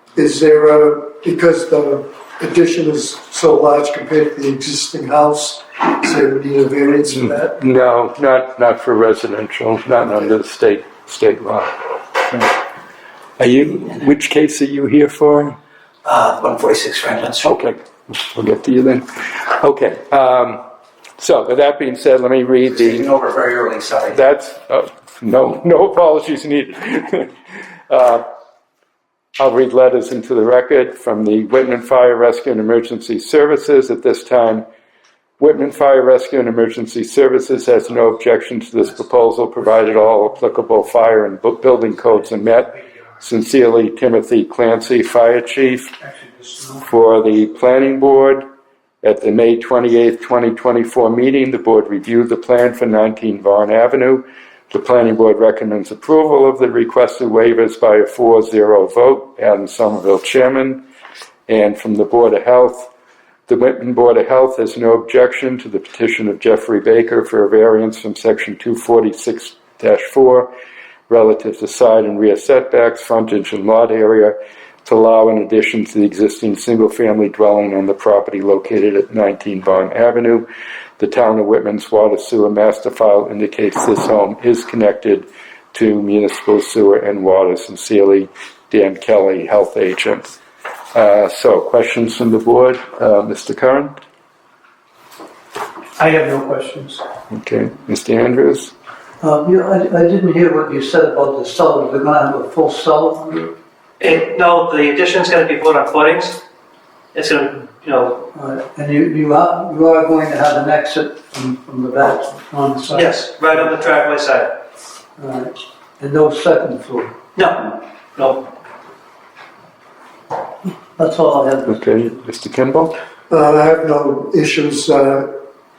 Is there a, because the addition is so large compared to the existing house, is there any variance in that? no, not, not for residential, not under the state, state law. Are you, which case are you here for? Uh, one forty-six Franklin Street. Okay, we'll get to you then. Okay, um, so with that being said, let me read the. Taking over very early, sorry. That's, uh, no, no apologies needed. Uh, I'll read letters into the record from the Whitman Fire Rescue and Emergency Services. At this time, Whitman Fire Rescue and Emergency Services has no objection to this proposal, provided all applicable fire and bu- building codes are met. Sincerely, Timothy Clancy, Fire Chief. For the Planning Board, at the May 28, 2024 meeting, the board reviewed the plan for 19 Vaughan Avenue. The planning board recommends approval of the requested waivers by a 4-0 vote, Adam Somerville chairman. And from the Board of Health, the Whitman Board of Health has no objection to the petition of Jeffrey Baker for a variance from section 246-4 relative to side and rear setbacks, frontage and lot area to allow an addition to the existing single-family dwelling on the property located at 19 Vaughan Avenue. The town of Whitman's water sewer master file indicates this home is connected to municipal sewer and water. Sincerely, Dan Kelly, health agent. Uh, So, questions from the board? Uh, Mr. Curran? I have no questions. Okay. Mr. Andrews? Um, you, I, I didn't hear what you said about the cellar, they're gonna have a full cellar? It, no, the addition's gonna be put on footings. It's gonna, you know, Uh, And you, you are, you are going to have an exit from, from the back on the side? yes, right on the driveway side. All right. And no second floor? No, no, That's all I have. Mr. Okay. Mr. Kimball? Uh, I have no issues. Uh,